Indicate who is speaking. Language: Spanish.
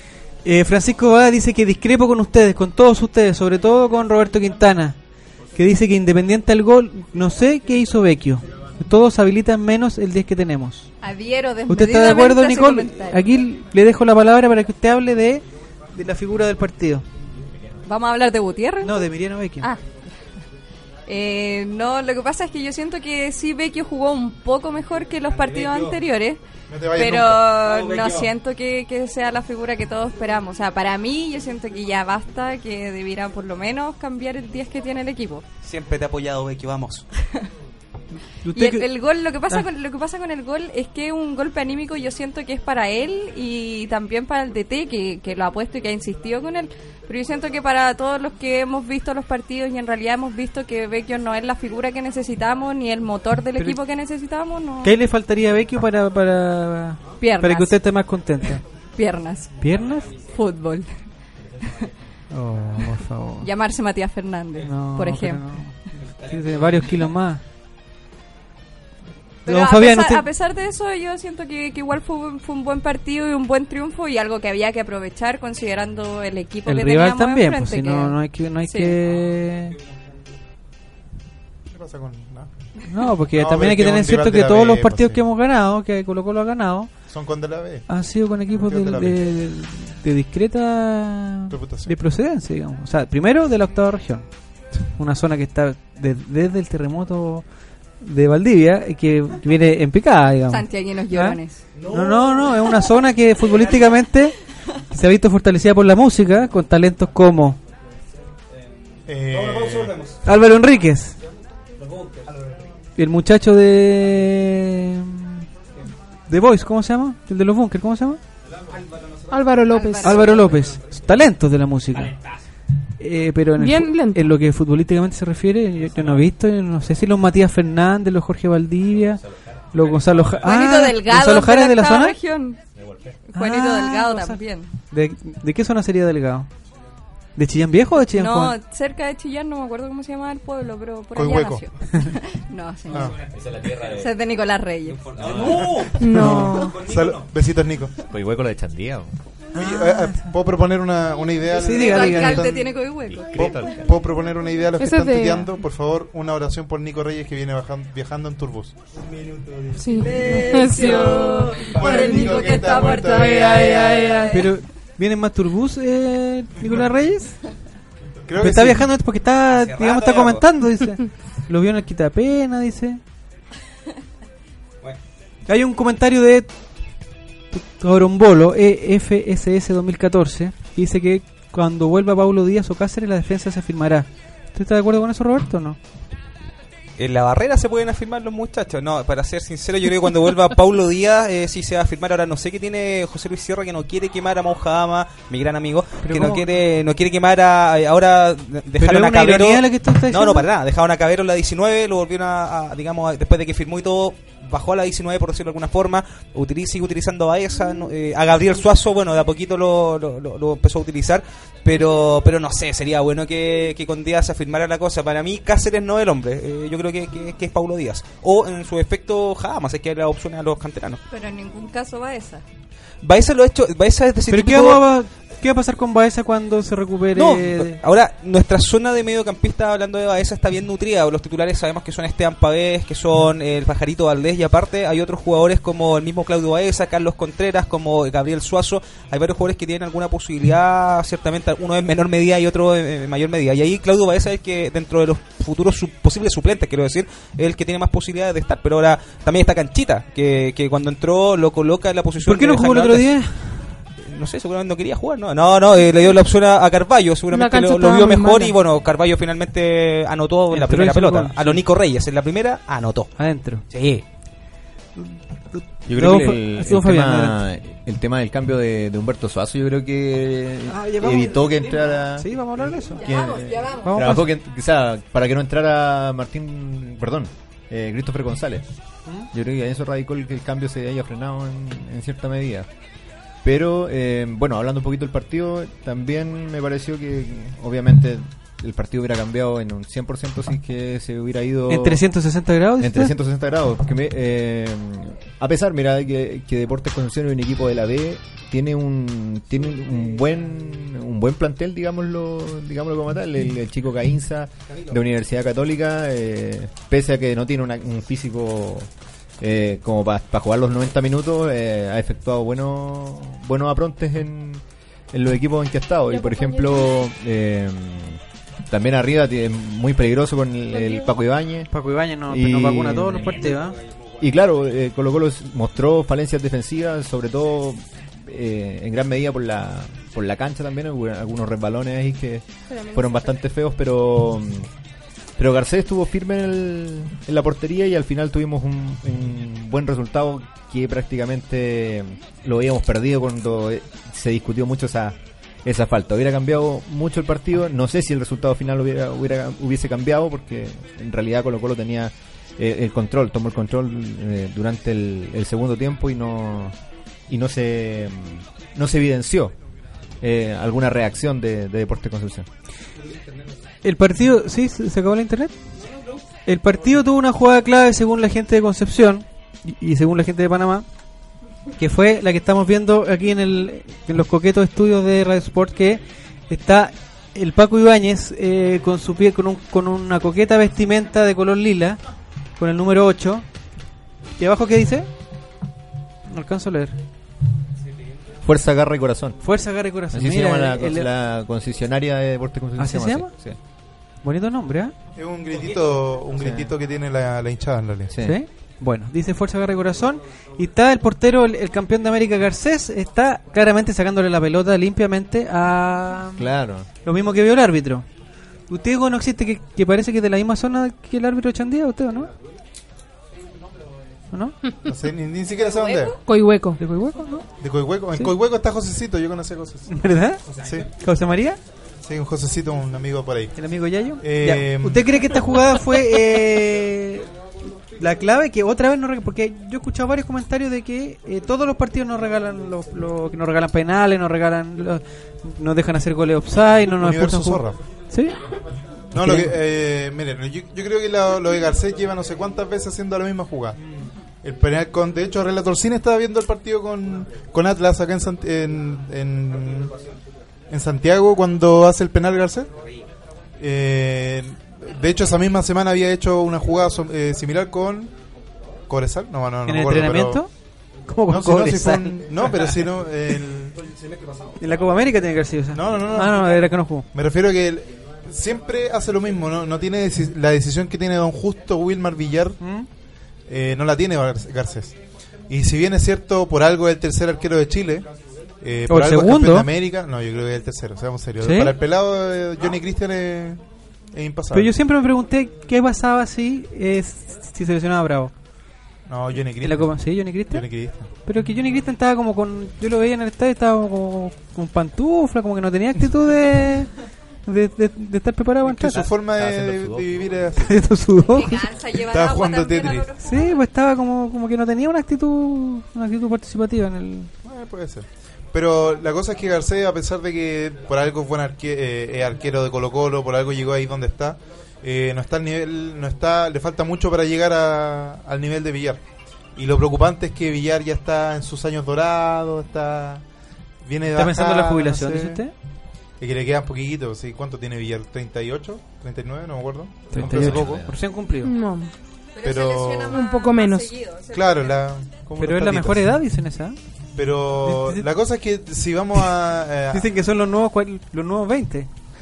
Speaker 1: Eh, Francisco Bada dice que discrepo con ustedes, con todos ustedes, sobre todo con Roberto Quintana, que dice que independiente al gol, no sé qué hizo Vecchio. Todos habilitan menos el 10 que tenemos.
Speaker 2: Adhiero
Speaker 1: ¿Usted
Speaker 2: desmedidamente
Speaker 1: está de acuerdo,
Speaker 2: a ese
Speaker 1: Nicole?
Speaker 2: comentario.
Speaker 1: Aquí le dejo la palabra para que usted hable de, de la figura del partido.
Speaker 2: ¿Vamos a hablar de Gutiérrez?
Speaker 1: No, de Miriano Vecchio.
Speaker 2: Ah. Eh, no, lo que pasa es que yo siento que sí Vecchio jugó un poco mejor que los partidos anteriores,
Speaker 3: No te vayas
Speaker 2: pero
Speaker 3: nunca. Vamos,
Speaker 2: no
Speaker 3: Vecchio.
Speaker 2: siento que, que sea la figura que todos esperamos. O sea, para mí yo siento que ya basta, que debiera por lo menos cambiar el 10 que tiene el equipo.
Speaker 4: Siempre te ha apoyado, Becky, vamos.
Speaker 2: Y
Speaker 1: ¿Y usted
Speaker 2: el,
Speaker 1: qué-
Speaker 2: el gol, lo que pasa
Speaker 1: Ah.
Speaker 2: con lo que pasa con el gol es que un golpe anímico yo siento que es para él y también para el DT que, que lo ha puesto y que ha insistido con él. Pero yo siento que para todos los que hemos visto los partidos y en realidad hemos visto que Vecchio no es la figura que necesitamos ni el motor del
Speaker 1: Pero-
Speaker 2: equipo que necesitamos, no
Speaker 1: ¿Qué le faltaría a Vecchio para, para,
Speaker 2: Piernas.
Speaker 1: para que usted esté más contenta?
Speaker 2: piernas,
Speaker 1: ¿Piernas?
Speaker 2: fútbol.
Speaker 1: Oh, por favor.
Speaker 2: Llamarse Matías Fernández,
Speaker 1: No,
Speaker 2: por
Speaker 1: pero
Speaker 2: ejemplo.
Speaker 1: no. Tiene varios kilos más.
Speaker 2: Pero
Speaker 1: Don
Speaker 2: a,
Speaker 1: Fabián,
Speaker 2: pesar,
Speaker 1: usted-
Speaker 2: a pesar de eso, yo siento que, que igual fue, un- fue un buen partido y un buen triunfo y algo que había que aprovechar considerando el equipo
Speaker 1: el
Speaker 2: que
Speaker 1: rival
Speaker 2: teníamos
Speaker 1: también,
Speaker 2: enfrente,
Speaker 1: pues si
Speaker 2: que-
Speaker 1: no, no hay que... No, hay
Speaker 2: sí.
Speaker 1: que...
Speaker 3: ¿Qué pasa con.? no?
Speaker 1: no porque
Speaker 3: No,
Speaker 1: también hay que
Speaker 3: pero
Speaker 1: tener
Speaker 3: es que un rival
Speaker 1: cierto
Speaker 3: de
Speaker 1: que
Speaker 3: la
Speaker 1: todos
Speaker 3: B,
Speaker 1: los
Speaker 3: pues,
Speaker 1: partidos
Speaker 3: sí.
Speaker 1: que hemos ganado, que Colo Colo ha ganado,
Speaker 3: Son cuando la ve.
Speaker 1: han sido con equipos de,
Speaker 3: Partidos de la
Speaker 1: de- de discreta
Speaker 3: Reputación.
Speaker 1: de procedencia, digamos. O sea, primero de la octava región, una zona que está de- desde el terremoto de Valdivia, eh, que viene en picada, digamos. ¿Ah?
Speaker 2: Santiaguinos llorones.
Speaker 1: No, no, no, es una zona que futbolísticamente se ha visto fortalecida por la música, con talentos como
Speaker 3: Eh,
Speaker 1: Álvaro Enríquez, el muchacho de. de Voice, ¿cómo se llama? El de los Bunkers, ¿cómo se llama?
Speaker 5: Álvaro López.
Speaker 1: Álvaro López, talentos de la música. Eh, pero en, el
Speaker 5: Bien
Speaker 1: fu-
Speaker 5: lento.
Speaker 1: en lo que futbolísticamente se refiere, yo, yo no he visto, yo no sé si los Matías Fernández, los Jorge Valdivia, los Gonzalo Jara.
Speaker 2: Juanito Delgado.
Speaker 1: ¿Gonzalo Ah, Jara es de la
Speaker 2: octava
Speaker 1: zona?
Speaker 2: región. Juanito
Speaker 1: Ah,
Speaker 2: Delgado
Speaker 1: Gonzalo.
Speaker 2: también.
Speaker 1: ¿De, de qué zona sería Delgado? ¿De Chillán Viejo o de Chillán
Speaker 2: No,
Speaker 1: Juan?
Speaker 2: cerca de Chillán, no me acuerdo cómo se llamaba el pueblo, pero por allá
Speaker 3: Coihueco.
Speaker 2: nació. no, señor.
Speaker 3: ah,
Speaker 2: Ese es de Nicolás Reyes.
Speaker 5: No.
Speaker 3: sal- besitos, Nico.
Speaker 6: Coihueco Pues lo de Chandía. bo.
Speaker 3: Oye, eh, eh, ¿Puedo proponer una, una idea?
Speaker 1: Sí,
Speaker 3: al-
Speaker 1: diga,
Speaker 2: El
Speaker 1: diga.
Speaker 2: alcalde
Speaker 3: Están-
Speaker 2: tiene Coihueco.
Speaker 6: Discreto,
Speaker 3: ¿Puedo,
Speaker 6: alcalde.
Speaker 3: puedo proponer una idea a los que
Speaker 5: Eso
Speaker 3: están
Speaker 5: es de-
Speaker 3: tuteando? Por favor, una oración por Nico Reyes que viene bajan- viajando en turbus.
Speaker 5: Sí. Necio.
Speaker 3: Por el Nico que está muerto,
Speaker 5: ay, ay, ay, ay.
Speaker 1: Pero, ¿vienen más turbús, eh, Nicolás Reyes?
Speaker 3: Creo
Speaker 1: Pero está
Speaker 3: sí.
Speaker 1: viajando porque está,
Speaker 4: Hace
Speaker 1: digamos,
Speaker 4: rato
Speaker 1: está
Speaker 4: ya, po.
Speaker 1: comentando, dice. Lo vio en el Quitapena, dice.
Speaker 4: Bueno.
Speaker 1: Hay un comentario de Torombolo, E EFSS 2014, que dice que cuando vuelva Pablo Díaz o Cáceres, la defensa se afirmará. ¿Usted está de acuerdo con eso, Roberto, o no?
Speaker 4: En la barrera se pueden afirmar los muchachos. No, para ser sincero, yo creo que cuando vuelva Paulo Díaz, eh, sí se va a afirmar. Ahora no sé qué tiene José Luis Sierra que no quiere quemar a Maujama, mi gran amigo,
Speaker 1: Pero
Speaker 4: que
Speaker 1: ¿cómo?
Speaker 4: no quiere no quiere quemar a. eh, Ahora dejaron
Speaker 1: es
Speaker 4: a
Speaker 1: una
Speaker 4: Cabero.
Speaker 1: ironía la que tú estás
Speaker 4: no,
Speaker 1: diciendo.
Speaker 4: no, para nada. Dejaron a Cabero en la 19, lo volvieron a, a, digamos, a- después de que firmó y todo, bajó a la 19, por decirlo de alguna forma. Utiliza, sigue utilizando a esa. no, eh, a Gabriel Suazo, bueno, de a poquito lo, lo- lo- lo empezó a utilizar. Pero pero no sé, sería bueno que, que con Díaz se afirmara la cosa. Para mí, Cáceres no es el hombre. Eh, yo creo que, que- que es Paulo Díaz. O en su efecto, jamás. Es que hay las opciones a los canteranos.
Speaker 2: Pero en ningún caso va esa.
Speaker 4: Baeza lo ha hecho. Baeza es decir,
Speaker 1: ¿Pero qué,
Speaker 4: típico-
Speaker 1: va, qué va a pasar con Baeza cuando se recupere?
Speaker 4: No,
Speaker 1: de-
Speaker 4: ahora nuestra zona de mediocampista, hablando de Baeza, está bien nutrida. Los titulares sabemos que son Esteban Pavés, que son eh, el Pajarito Valdés, y aparte hay otros jugadores como el mismo Claudio Baeza, Carlos Contreras, como Gabriel Suazo. Hay varios jugadores que tienen alguna posibilidad, ciertamente, uno en menor medida y otro en en mayor medida. Y ahí Claudio Baeza es el que, dentro de los futuros su- posibles suplentes, quiero decir, es el que tiene más posibilidades de estar. Pero ahora también está Canchita, que, que cuando entró lo coloca en la posición.
Speaker 1: ¿Por qué
Speaker 4: de
Speaker 1: no jugó el
Speaker 4: Jaime
Speaker 1: otro
Speaker 4: Valdés.
Speaker 1: día?
Speaker 4: No sé, seguramente no quería jugar, ¿no? No, no, eh, le dio la opción a, a Carballo,
Speaker 5: La
Speaker 4: seguramente
Speaker 5: cancha
Speaker 4: lo, lo
Speaker 5: estaba
Speaker 4: vio
Speaker 5: muy
Speaker 4: mejor
Speaker 5: mala.
Speaker 4: y bueno, Carballo finalmente anotó en la
Speaker 1: Entró y
Speaker 4: primera
Speaker 1: hizo el
Speaker 4: pelota.
Speaker 1: gol.
Speaker 4: A lo Nico Reyes, en la primera ah, anotó.
Speaker 1: Adentro.
Speaker 4: Sí.
Speaker 6: Yo creo
Speaker 1: Don
Speaker 6: que
Speaker 1: Fa-
Speaker 6: el, el
Speaker 1: don Fabián,
Speaker 6: tema, el tema del cambio de, de Humberto Suazo, yo creo que
Speaker 1: Ah, ya vamos.
Speaker 6: evitó que entrara.
Speaker 1: Sí, vamos a hablar de eso.
Speaker 6: que-
Speaker 1: Vamos a
Speaker 6: Trabajó que, o sea, para que no entrara Martín, perdón, eh, Christopher González.
Speaker 1: ¿Mm?
Speaker 6: Yo creo que en eso radicó el que el cambio se haya frenado en, en cierta medida. Pero, eh, bueno, hablando un poquito del partido, también me pareció que, obviamente, el partido hubiera cambiado en un 100% si es que se hubiera ido
Speaker 1: ¿En 360 grados?
Speaker 6: en
Speaker 1: dijiste?
Speaker 6: 360 grados. porque me- eh, a pesar, mira, que, que Deportes Concepción es un equipo de la B, tiene un tiene un buen un buen plantel, digámoslo, digámoslo como tal. El, el chico Caínza de Universidad Católica, eh, pese a que no tiene una- un físico eh, como para jugar los 90 minutos, eh, ha efectuado buenos buenos aprontes en, en los equipos en que ha estado. Y por ejemplo, eh, también arriba tiene- muy peligroso con el, el Paco Ibáñez.
Speaker 1: Paco Ibañez no,
Speaker 6: Y-
Speaker 1: nos vacuna todos los partidos. ¿ah?
Speaker 6: Y claro, eh, Colo Colo s- mostró falencias defensivas, sobre todo eh, en gran medida por la por la cancha también, hubo algunos resbalones ahí que fueron bastante feos, pero pero Garcés estuvo firme en, el- en la portería y al final tuvimos un, un buen resultado que prácticamente lo habíamos perdido cuando eh, se discutió mucho esa esa falta. Hubiera cambiado mucho el partido, no sé si el resultado final hubiera, hubiera hubiese cambiado porque en realidad Colo Colo tenía eh, el control, tomó el control eh, durante el, el segundo tiempo y no y no se mm, no se evidenció eh, alguna reacción de, de Deportes Concepción.
Speaker 1: El partido, ¿sí? ¿Se se acabó el internet? El partido tuvo una jugada clave según la gente de Concepción y- y según la gente de Panamá, que fue la que estamos viendo aquí en, el, en los coquetos estudios de Radio Sport, que está el Paco Ibáñez eh, con su pie, con, un- con una coqueta vestimenta de color lila, con el número 8. ¿Y abajo qué dice? No alcanzo a leer.
Speaker 6: Fuerza, garra y corazón.
Speaker 1: Fuerza, agarre corazón.
Speaker 6: Así se
Speaker 1: Mira,
Speaker 6: llama la,
Speaker 1: el- el-
Speaker 6: la concesionaria de Deportes Concepción.
Speaker 1: ¿Así se llama?
Speaker 6: Sí.
Speaker 1: Bonito nombre, ¿ah?
Speaker 3: Es un gritito, un
Speaker 6: Sí.
Speaker 3: gritito que tiene la, la hinchada en realidad.
Speaker 6: sí.
Speaker 1: ¿Sí? Bueno, dice Fuerza Garra y Corazón. Y está el portero, el, el campeón de América Garcés, está claramente sacándole la pelota limpiamente a.
Speaker 6: Claro.
Speaker 1: Lo mismo que vio el árbitro. Usted, Hugo, no existe que, que parece que es de la misma zona que el árbitro Chandía, ¿usted o no? ¿O no?
Speaker 3: No sé, ni, ni siquiera sé dónde. es.
Speaker 5: Coihueco.
Speaker 1: ¿De Coihueco, no?
Speaker 3: De Coihueco. En Coihueco está Josecito, yo conocí a Josecito.
Speaker 1: ¿Verdad?
Speaker 3: Sí,
Speaker 1: ¿José María?
Speaker 3: sí, un Josecito, un amigo por ahí.
Speaker 1: ¿El amigo Yayo?
Speaker 3: Eh,
Speaker 1: Ya. ¿Usted cree que esta jugada fue eh, la clave? Que otra vez no reg- Porque yo he escuchado varios comentarios de que eh, todos los partidos nos regalan los, los- que nos regalan penales, nos regalan los- nos dejan hacer goles offside, no nos
Speaker 3: Universo
Speaker 1: expulsan jug-
Speaker 3: Zorra.
Speaker 1: ¿Sí?
Speaker 3: No, lo que, eh, miren, yo, yo creo que lo, lo de Garcés lleva no sé cuántas veces haciendo la misma jugada. El penal con, de hecho, Relator Cine estaba viendo el partido con, con Atlas acá en, Sant- en, en, en Santiago cuando hace el penal Garcés. Eh, de hecho, esa misma semana había hecho una jugada som- eh, similar con Cobresal. No, no, no.
Speaker 1: ¿En
Speaker 3: me
Speaker 1: el
Speaker 3: acuerdo,
Speaker 1: entrenamiento? ¿Cómo
Speaker 3: pero-
Speaker 1: con
Speaker 3: No, si no, si fue
Speaker 1: Cobresal?
Speaker 3: un- no, pero si no. eh, el-
Speaker 1: En la Copa América tiene que haber sido esa.
Speaker 3: No, no, no, no.
Speaker 1: Ah, no, era que no jugó.
Speaker 3: Me refiero a que él siempre hace lo mismo, no, no tiene deci- la decisión que tiene don Justo Wilmar Villar,
Speaker 1: ¿Mm?
Speaker 3: eh, no la tiene Gar- Garcés. Y si bien es cierto, por algo es el tercer arquero de Chile, eh,
Speaker 1: ¿O
Speaker 3: por
Speaker 1: el
Speaker 3: algo es
Speaker 1: segundo?
Speaker 3: campeón de América, no, yo creo que es el tercero, seamos serios.
Speaker 1: ¿Sí?
Speaker 3: Para el pelado, eh, Johnny Christian es, es impasable.
Speaker 1: Pero yo siempre me pregunté qué pasaba si, eh, si seleccionaba Bravo.
Speaker 3: No, Johnny
Speaker 1: ¿En
Speaker 3: Christian.
Speaker 1: la Copa? ¿Sí, Johnny Cristian?
Speaker 3: Johnny Christian.
Speaker 1: Pero que Johnny Cristian estaba como con. Yo lo veía en el estadio, estaba como con pantufla, como que no tenía actitud de. de, de- de estar preparado para
Speaker 3: Es que
Speaker 1: entrar.
Speaker 3: su forma
Speaker 6: Estaba
Speaker 3: de,
Speaker 6: haciendo el
Speaker 3: de
Speaker 6: sudoku.
Speaker 3: vivir es así.
Speaker 1: Esto sudó.
Speaker 3: Estaba jugando Tetris.
Speaker 1: Sí, pues estaba como, como que no tenía una actitud una actitud participativa en el.
Speaker 3: Eh, puede ser. Pero la cosa es que Garcés, a pesar de que por algo es buen arque- eh, es arquero de Colo Colo, por algo llegó ahí donde está, eh, no está al nivel, no está, le falta mucho para llegar a- al nivel de Villar. Y lo preocupante es que Villar ya está en sus años dorados, está viene de
Speaker 1: ¿Está pensando en la
Speaker 3: bajada,
Speaker 1: jubilación,
Speaker 3: no sé.
Speaker 1: dice usted?
Speaker 3: Y que le quedan poquititos, ¿sí? ¿cuánto tiene Villar? ¿38? ¿39? No me acuerdo. Se compró hace
Speaker 1: 38.
Speaker 3: poco.
Speaker 1: Recién cumplido.
Speaker 5: No.
Speaker 3: Pero-
Speaker 5: Un poco menos.
Speaker 3: Claro, la, como
Speaker 1: Pero
Speaker 3: los
Speaker 1: es la
Speaker 3: patitos.
Speaker 1: mejor edad, dicen esa.
Speaker 3: Pero la cosa es que si vamos a... eh,
Speaker 1: Dicen que son los nuevos cual- los nuevos 20.